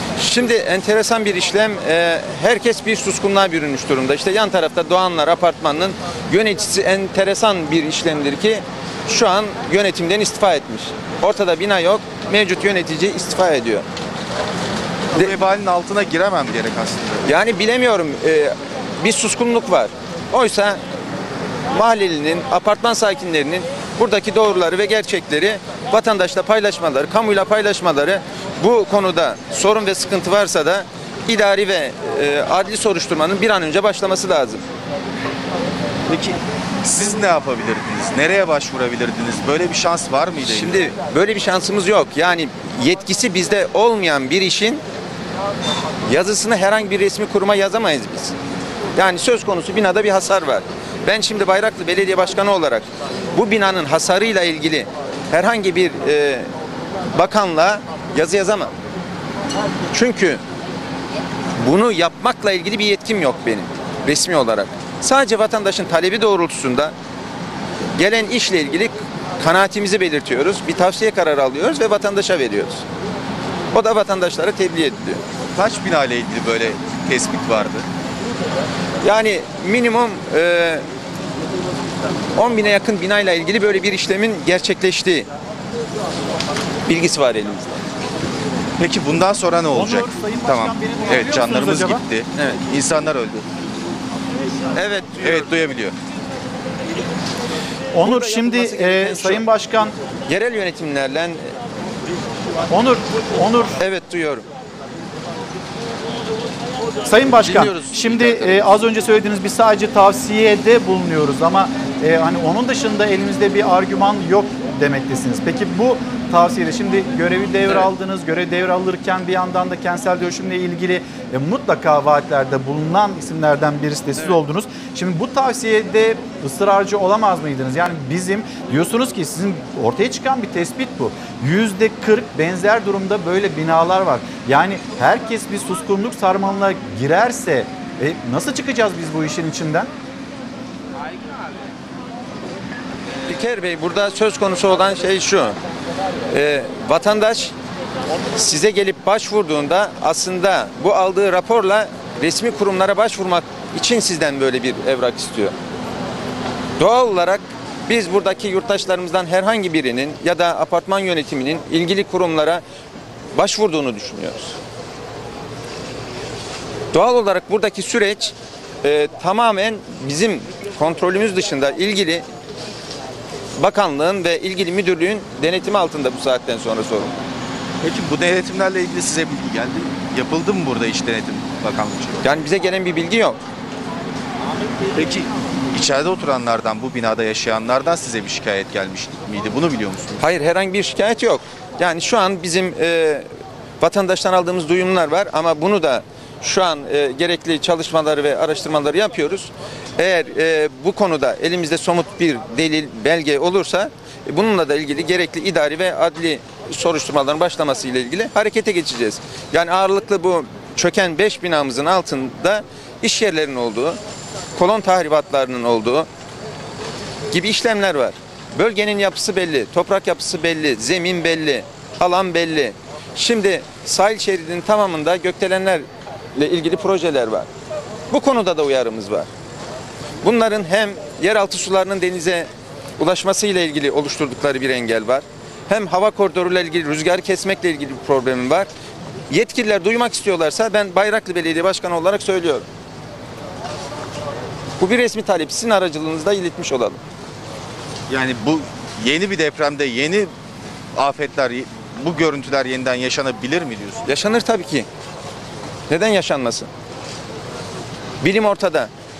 Şimdi enteresan bir işlem. Ee, herkes bir suskunluğa bürünmüş durumda. İşte yan tarafta Doğanlar Apartmanı'nın yöneticisi enteresan bir işlemdir ki şu an yönetimden istifa etmiş. Ortada bina yok. Mevcut yönetici istifa ediyor. Bu vebalin altına giremem diyerek aslında. Yani bilemiyorum. Ee, bir suskunluk var. Oysa mahallelinin, apartman sakinlerinin buradaki doğruları ve gerçekleri vatandaşla paylaşmaları, kamuyla paylaşmaları bu konuda sorun ve sıkıntı varsa da idari ve e, adli soruşturmanın bir an önce başlaması lazım. Peki siz ne yapabilirdiniz? Nereye başvurabilirdiniz? Böyle bir şans var mıydı? Şimdi böyle bir şansımız yok. Yani yetkisi bizde olmayan bir işin yazısını herhangi bir resmi kuruma yazamayız biz. Yani söz konusu binada bir hasar var. Ben şimdi Bayraklı Belediye Başkanı olarak bu binanın hasarıyla ilgili herhangi bir e, bakanla yazı yazamam. Çünkü bunu yapmakla ilgili bir yetkim yok benim resmi olarak. Sadece vatandaşın talebi doğrultusunda gelen işle ilgili kanaatimizi belirtiyoruz. Bir tavsiye kararı alıyoruz ve vatandaşa veriyoruz. O da vatandaşlara tebliğ ediliyor. Kaç bina ilgili böyle tespit vardı? Yani minimum e, 10 bine yakın binayla ilgili böyle bir işlemin gerçekleştiği bilgisi var elimizde. Peki bundan sonra ne olacak? Onur, Sayın Başkan, tamam. beni Evet canlarımız musunuz acaba? gitti. Evet insanlar öldü. Evet. Evet duyabiliyor. Onur şimdi yapılması gereken e, şu. Sayın Başkan Yerel yönetimlerle Onur Onur evet duyuyorum. Sayın Başkan, Dinliyoruz. şimdi e, az önce söylediğiniz biz sadece tavsiyede bulunuyoruz ama e, hani onun dışında elimizde bir argüman yok demektesiniz. Peki bu tavsiyede şimdi görevi devraldınız, görev devralırken bir yandan da kentsel dönüşümle ilgili e, mutlaka vaatlerde bulunan isimlerden birisi de siz oldunuz. Şimdi bu tavsiyede ısrarcı olamaz mıydınız? Yani bizim diyorsunuz ki sizin ortaya çıkan bir tespit bu. Yüzde 40 benzer durumda böyle binalar var. Yani herkes bir suskunluk sarmalına girerse e, nasıl çıkacağız biz bu işin içinden? İlker Bey burada söz konusu olan şey şu. Ee, vatandaş size gelip başvurduğunda aslında bu aldığı raporla resmi kurumlara başvurmak için sizden böyle bir evrak istiyor. Doğal olarak biz buradaki yurttaşlarımızdan herhangi birinin ya da apartman yönetiminin ilgili kurumlara başvurduğunu düşünüyoruz. Doğal olarak buradaki süreç e, tamamen bizim kontrolümüz dışında ilgili bakanlığın ve ilgili müdürlüğün denetimi altında bu saatten sonra sorun. Peki bu denetimlerle ilgili size bilgi geldi. mi? Yapıldı mı burada iş denetim bakanlığı Yani bize gelen bir bilgi yok. Peki içeride oturanlardan, bu binada yaşayanlardan size bir şikayet gelmiş miydi? Bunu biliyor musunuz? Hayır herhangi bir şikayet yok. Yani şu an bizim e, vatandaştan aldığımız duyumlar var ama bunu da şu an e, gerekli çalışmaları ve araştırmaları yapıyoruz. Eğer e, bu konuda elimizde somut bir delil, belge olursa e, bununla da ilgili gerekli idari ve adli soruşturmaların başlaması ile ilgili harekete geçeceğiz. Yani ağırlıklı bu çöken 5 binamızın altında iş yerlerinin olduğu, kolon tahribatlarının olduğu, gibi işlemler var. Bölgenin yapısı belli, toprak yapısı belli, zemin belli, alan belli. Şimdi sahil şeridinin tamamında gökdelenlerle ilgili projeler var. Bu konuda da uyarımız var. Bunların hem yeraltı sularının denize ulaşması ile ilgili oluşturdukları bir engel var. Hem hava koridoruyla ilgili rüzgar kesmekle ilgili bir problemim var. Yetkililer duymak istiyorlarsa ben Bayraklı Belediye Başkanı olarak söylüyorum. Bu bir resmi talep. Sizin aracılığınızda iletmiş olalım. Yani bu yeni bir depremde yeni afetler, bu görüntüler yeniden yaşanabilir mi diyorsun? Yaşanır tabii ki. Neden yaşanmasın? Bilim ortada,